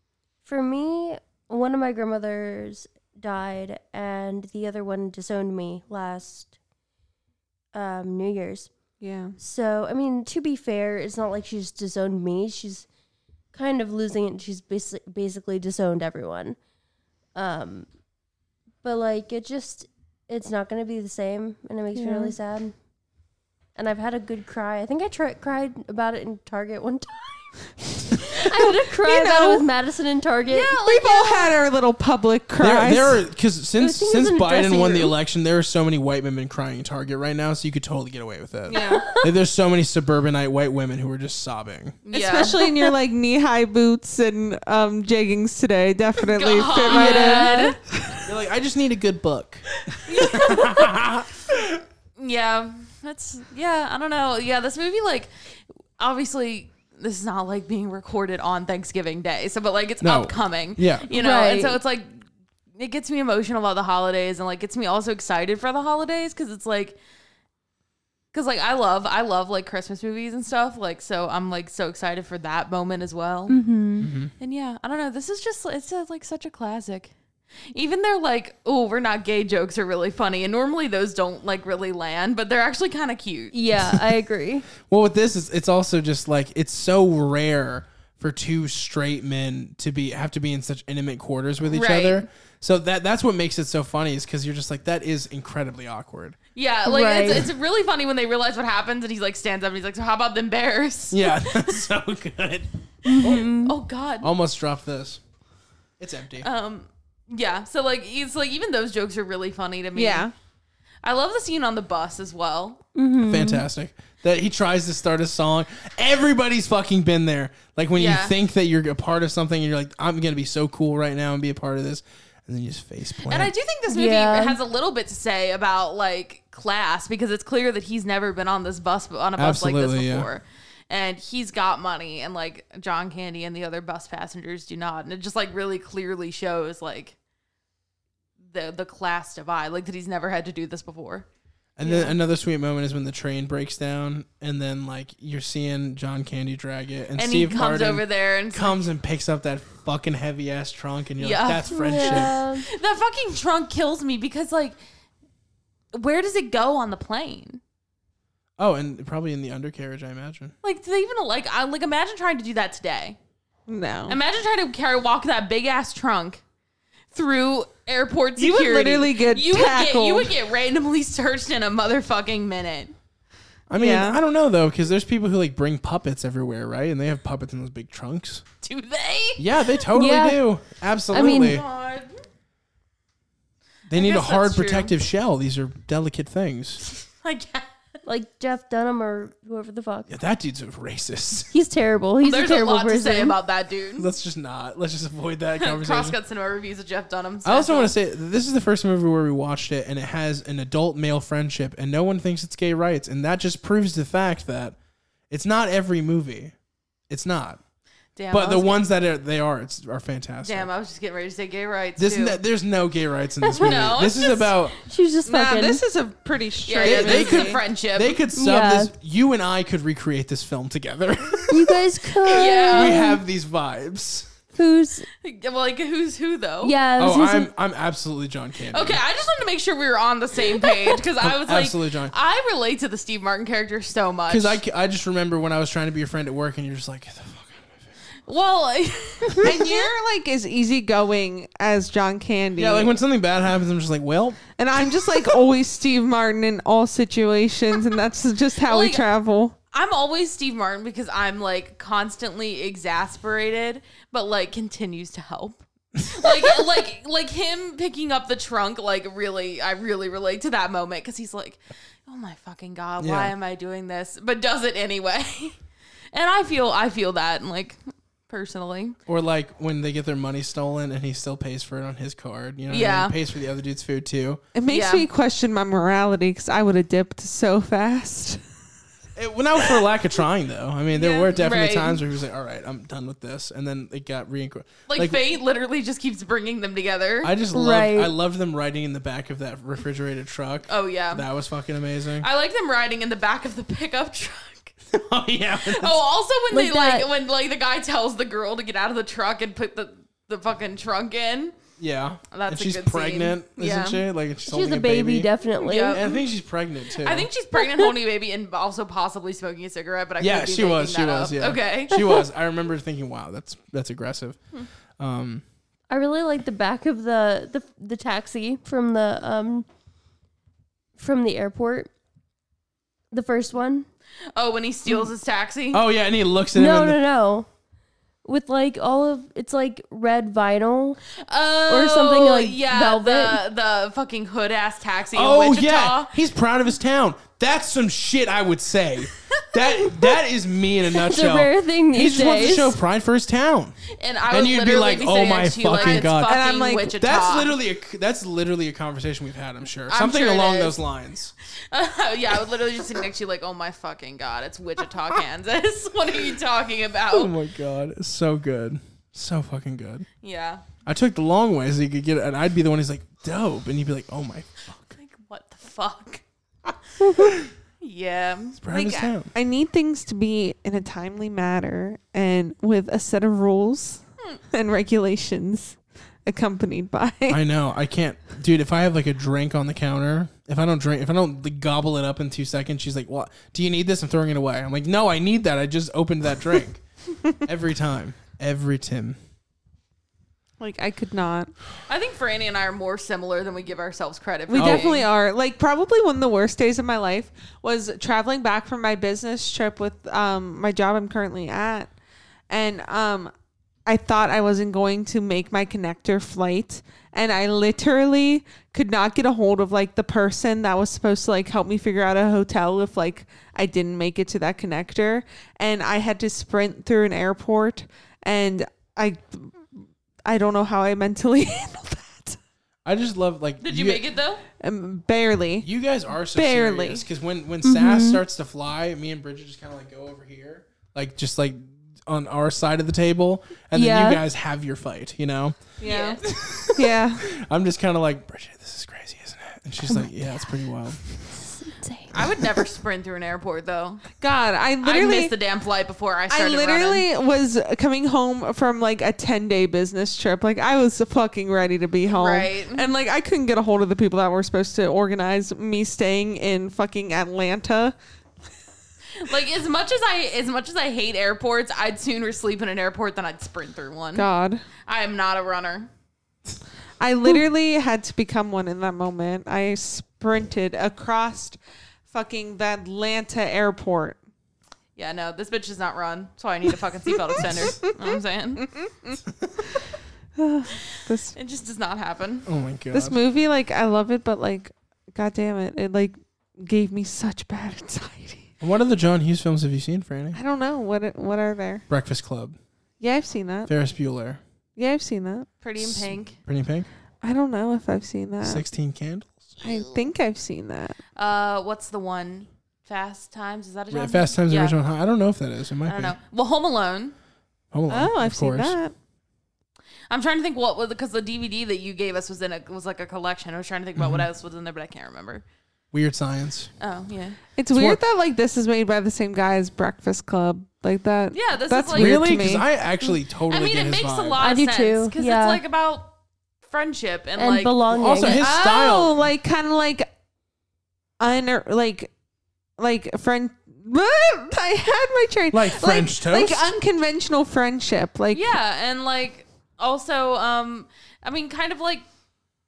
for me one of my grandmothers died and the other one disowned me last um new year's Yeah. so i mean to be fair it's not like she's disowned me she's kind of losing it and she's basi- basically disowned everyone um but like it just it's not going to be the same and it makes me Yeah. really sad and i've had a good cry i think i tri- cried about it in target one time i had a cry You about know. it with madison in target We've all had our little public There, cries. there are because since think it was since in a Biden dressing won the room. election, there are so many white women crying in Target right now, so you could totally get away with it. yeah. Like, there's so many suburbanite white women who are just sobbing. Especially in your like knee high boots and um jeggings today. Definitely fit right in. yeah. You're like, I just need a good book. yeah, that's yeah. I don't know. Yeah, this movie like obviously this is not like being recorded on Thanksgiving Day, so but like it's No. upcoming. Yeah. you know, and so Right. it's like it gets me emotional about the holidays and like gets me also excited for the holidays because it's like. Cause like I love I love like Christmas movies and stuff like so I'm like so excited for that moment as well Mm-hmm. and yeah I don't know this is just it's uh, like such a classic even their like oh we're not gay jokes are really funny and normally those don't like really land but they're actually kind of cute yeah i agree Well, with this is it's also just like it's so rare for two straight men to be have to be in such intimate quarters with each Right. other. So that that's what makes it so funny is because you're just like that is incredibly awkward. yeah like Right. it's, it's really funny when they realize what happens and he's like stands up and he's like so how about them bears Yeah, that's so good. Mm-hmm. oh god Almost dropped this. It's empty. um yeah so like it's like even those jokes are really funny to me Yeah. I love the scene on the bus as well Fantastic. That he tries to start a song. Everybody's fucking been there. Like when Yeah. you think that you're a part of something, and you're like, I'm gonna be so cool right now and be a part of this, and then you just face plant. and I do think this movie Yeah. has a little bit to say about like class because it's clear that he's never been on this bus on a bus like Absolutely, this yeah. before. And he's got money, and like John Candy and the other bus passengers do not, and it just like really clearly shows like the the class divide, like that he's never had to do this before. And then another sweet moment is when the train breaks down, and then like you're seeing John Candy drag it, and, And Steve he comes Harden over there, and it's like, comes and picks up that fucking heavy ass trunk, and you're Yeah. like, that's friendship. Yeah. that fucking trunk kills me because like, where does it go on the plane? Oh, and probably in the undercarriage, I imagine. Like, do they even like? I like imagine trying to do that today. No. Imagine trying to carry walk that big ass trunk through airport You would security. literally get you would get, you tackled. would get randomly searched in a motherfucking minute. I mean, Yeah. I don't know though, because there's people who like bring puppets everywhere, right? And they have puppets in those big trunks. Do they? Yeah, they totally Yeah. do. Absolutely. God. They need a guess that's hard true. protective shell. These are delicate things. I guess. like Jeff Dunham or whoever the fuck. Yeah, that dude's a racist. He's terrible. He's There's a a terrible lot to person. say about that dude. Let's just not. Let's just avoid that conversation. Crosscut Cinema reviews of Jeff Dunham. I also want to say that this is the first movie where we watched it, and it has an adult male friendship, and no one thinks it's gay rights, and that just proves the fact that it's not every movie. It's not. Damn. I but the was- ones that are, they are it's, are fantastic. Damn, I was just getting ready to say gay rights. This too. no, there's no gay rights in this movie. No, this it's is just- about She's just Nah, fucking. this is a pretty yeah, straight. yeah, they this is a could- friendship. they could sub Yeah. this. You and I could recreate this film together. you guys could. Yeah. we have these vibes. Who's? well, like who's who though? Yeah. I was Oh, gonna say- I'm I'm absolutely John Candy. Okay, I just wanted to make sure we were on the same page because I was like, Absolutely, John. I relate to the Steve Martin character so much. Because I, c- I just remember when I was trying to be your friend at work, and you're just like, "Get the fuck out of my face." well, and you're like as easygoing as John Candy. Yeah, like when something bad happens, I'm just like, well, and I'm just like always Steve Martin in all situations, and that's just how we Like- travel. I'm always Steve Martin because I'm like constantly exasperated, but like continues to help. like like like him picking up the trunk like really I really relate to that moment cuz he's like oh my fucking god why Yeah. am I doing this but does it anyway. and I feel I feel that like personally. or like when they get their money stolen and he still pays for it on his card. You know, what I mean? Yeah. He pays for the other dude's food too. It makes Yeah. me question my morality because I would have dipped so fast. It, well, not for lack of trying though. I mean, there Yeah, were definitely right. times where he was like, all right, I'm done with this, and then it got reincorporated. Like, fate literally just keeps bringing them together. I just loved, Right. I loved them riding in the back of that refrigerated truck. oh yeah. That was fucking amazing. I like them riding in the back of the pickup truck. oh yeah. Oh, also when Like they that- like when like the guy tells the girl to get out of the truck and put the the fucking trunk in. Yeah. That's and a she's good pregnant, scene. isn't Yeah. she? Like she's, She's holding a baby, definitely. Yep. And I think she's pregnant too. I think she's pregnant, holding a baby, and also possibly smoking a cigarette. But I Yeah, could be she was. She making that was. up. Yeah. Okay. Hmm. She was. I remember thinking, wow, that's that's aggressive. Um, I really like the back of the, the the taxi from the um from the airport. The first one. Oh, when he steals his taxi. oh yeah, and he looks at No, him. in no, the, no. With like all of it's like red vinyl. Oh, Or something like The, velvet. the fucking hood ass taxi. in Oh Wichita. yeah, he's proud of his town. That's some shit I would say. that that is me in a It's a nutshell. rare thing these he just wants to days. show pride for his town. And I And would you'd be literally like, be "Oh sitting my next to you like, fucking it's God." Fucking And I'm like, Wichita. That's literally a that's literally a conversation we've had. I'm sure something sure it along is. those lines. yeah, I would literally just sit next to you like, oh my fucking god, it's Wichita, Kansas. what are you talking Oh about? my god, it's so good, so fucking good. Yeah. I took the long way so you could get it, and I'd be the one who's like dope, and you'd be like, oh my, Like, what the fuck? yeah. proud of his Like, town. I need things to be in a timely manner and with a set of rules and regulations accompanied by. I know. I can't, dude. If I have like a drink on the counter, if I don't drink, if I don't like, gobble it up in two seconds, she's like, "What? Do you need this? I'm throwing it away." I'm like, "No, I need that. I just opened that drink." every time, every Tim. like I could not. I think Franny and I are more similar than we give ourselves credit for. We being. definitely are. Like probably one of the worst days of my life was traveling back from my business trip with um my job I'm currently at. And um I thought I wasn't going to make my connector flight and I literally could not get a hold of like the person that was supposed to like help me figure out a hotel if like I didn't make it to that connector and I had to sprint through an airport and I I don't know how I mentally handled that. I just love like. Did you, make it though? Um, barely. You guys are so Barely. serious because when when Sass starts to fly, me and Bridget just kind of like go over here, like just like on our side of the table, and then Yeah. you guys have your fight. You know, Yeah. yeah. I'm just kind of like Bridget. This is crazy, isn't it? And she's like, "Yeah, it's pretty wild." Insane. I would never sprint through an airport though. God, I I literally, missed the damn flight before I I started running. literally was coming home from like a ten day business trip. Like I was fucking ready to be home, Right. and like I couldn't get a hold of the people that were supposed to organize me staying in fucking Atlanta. Like as much as I as much as I hate airports, I'd sooner sleep in an airport than I'd sprint through one. God, I am not a runner. I literally had to become one in that moment. I sprinted across fucking the Atlanta airport. Yeah, no, this bitch does not run. That's why I need a fucking seatbelt extender. know what I'm saying? This It just does not happen. Oh my god. this movie, like I love it, but like, god damn it, it like gave me such bad anxiety. What other John Hughes films have you seen, Franny? I don't know what it, what are there. Breakfast Club, Yeah, I've seen that. Ferris Bueller, Yeah, I've seen that. Pretty in pink. Pretty in Pink, I don't know if I've seen that. 16 Candles, I think I've seen that. Uh what's the one? Fast Times? Is that a Ra- genre? Fast Times at Yeah. Ridgemont High. I don't know if that is. It might I don't be. know. Well, Home Alone. Home Alone. Oh, I've of seen course. that. I'm trying to think what was because the DVD that you gave us was in a was like a collection. I was trying to think about what else was in there, but I can't remember. Weird Science. Oh yeah, It's, weird what- that like this is made by the same guy as Breakfast Club. Like that. Yeah, this is that's like- weird really? to Because me. I actually totally I mean get it his makes vibe. a lot I of do sense too, because yeah. it's like about friendship and, and like belonging. Also, his Oh, style. like kind of like un like like friend. I had my train Like French like, toast? like unconventional friendship. Like yeah, and like also um, I mean kind of like